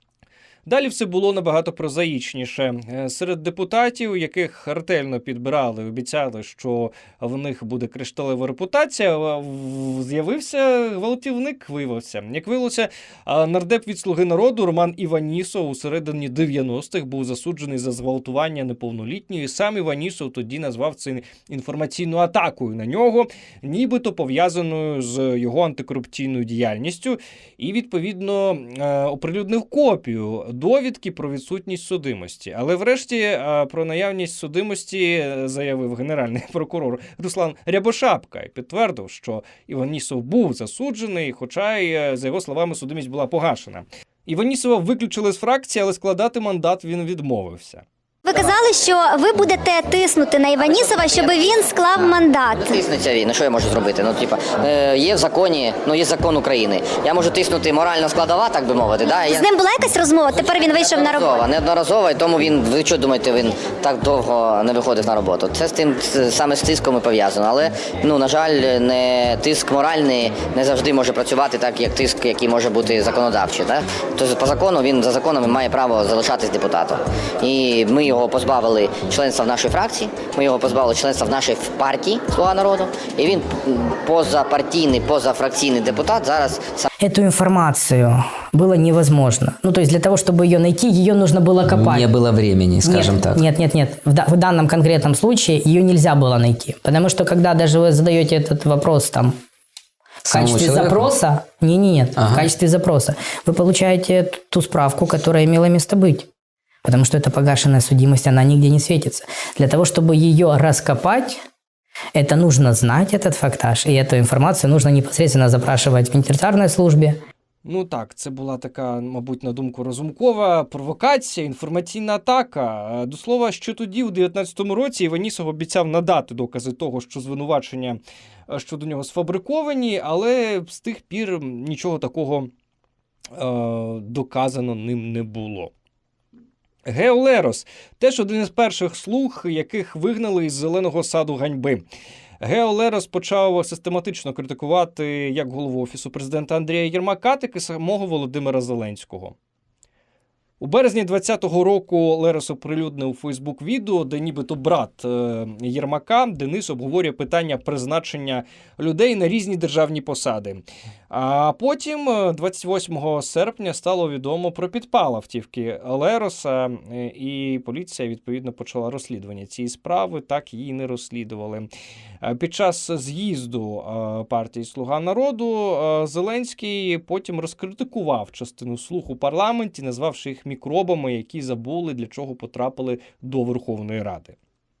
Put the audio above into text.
Далі все було набагато прозаїчніше. Е, Серед депутатів, яких ретельно підбирали, обіцяли, що в них буде кришталева репутація, з'явився гвалтівник. Виявився. Як виявилося, нардеп від слуги народу Роман Іванісов у середині 90-х був засуджений за зґвалтування неповнолітньої. Сам Іванісов тоді назвав це інформаційною атакою на нього, нібито пов'язаною з його антикорупційною діяльністю, і відповідно е, оприлюднив копію довідки про відсутність судимості. Але врешті е, про наявність судимості е, заявив генеральний прокурор Руслан Рябошапка і підтвердив, що Іванісов був засуджений, хоча й е, за його словами судимість була погашена. Іванісова виключили з фракції, але складати мандат він відмовився. Ви казали, що ви будете тиснути на Іванісова, щоб він склав мандат. Тиснеться він, ну що я можу зробити? Ну, типа, е, є в законі, ну є закон України. Я можу тиснути морально складова, так би мовити. Да? Я... З ним була якась розмова? Тепер він вийшов на роботу. Неодноразово, і тому він, ви що думаєте, він так довго не виходив на роботу? Це з тим саме з тиском і пов'язано. Але ну на жаль, не тиск моральний не завжди може працювати так, як тиск, який може бути законодавчий. Так? Тобто по закону він за законом має право залишатись депутатом. І ми його його позбавили членства в нашій фракції, ми його позбавили членства в нашій партії Слуга народу. І він позапартійний, позафракційний депутат зараз. Эту информацию было невозможно. Ну, то есть для того, чтобы ее найти, ее нужно было копать. Не было времени, скажем нет, так. Нет, нет, нет. В, в данном конкретном случае ее нельзя было найти. Потому что, когда даже вы задаете этот вопрос там в качестве человека? запроса, не, не, нет, ага. в качестве запроса, вы получаете ту справку, которая имела место быть. потому что эта погашенная судимость, она нигде не светится. Для того, чтобы ее раскопать, это нужно знать, этот фактаж, и эту информацию нужно непосредственно запрашивать в инвентарной службе. Ну так, це була така, мабуть, на думку розумкова провокація, інформаційна атака. Е, до слова, що тоді, у 19-му році, Іванісов обіцяв надати докази того, що звинувачення е, щодо нього сфабриковані, але з тих пір нічого такого е, доказано ним не було. Гео Лерос теж один із перших слуг, яких вигнали із зеленого саду ганьби. Гео Лерос почав систематично критикувати як голову офісу президента Андрія Єрмака, так і самого Володимира Зеленського. У березні 2020 року Лерос оприлюднив у Фейсбук відео, де нібито брат е, Єрмака Денис обговорює питання призначення людей на різні державні посади. А потім, е, 28 серпня, стало відомо про підпал автівки Лероса, е, і поліція відповідно почала розслідування цієї справи. Так її не розслідували. Е, Під час з'їзду е, партії Слуга народу е, Зеленський потім розкритикував частину слуг у парламенті, назвавши їх мікробами, які забули для чого потрапили до Верховної Ради.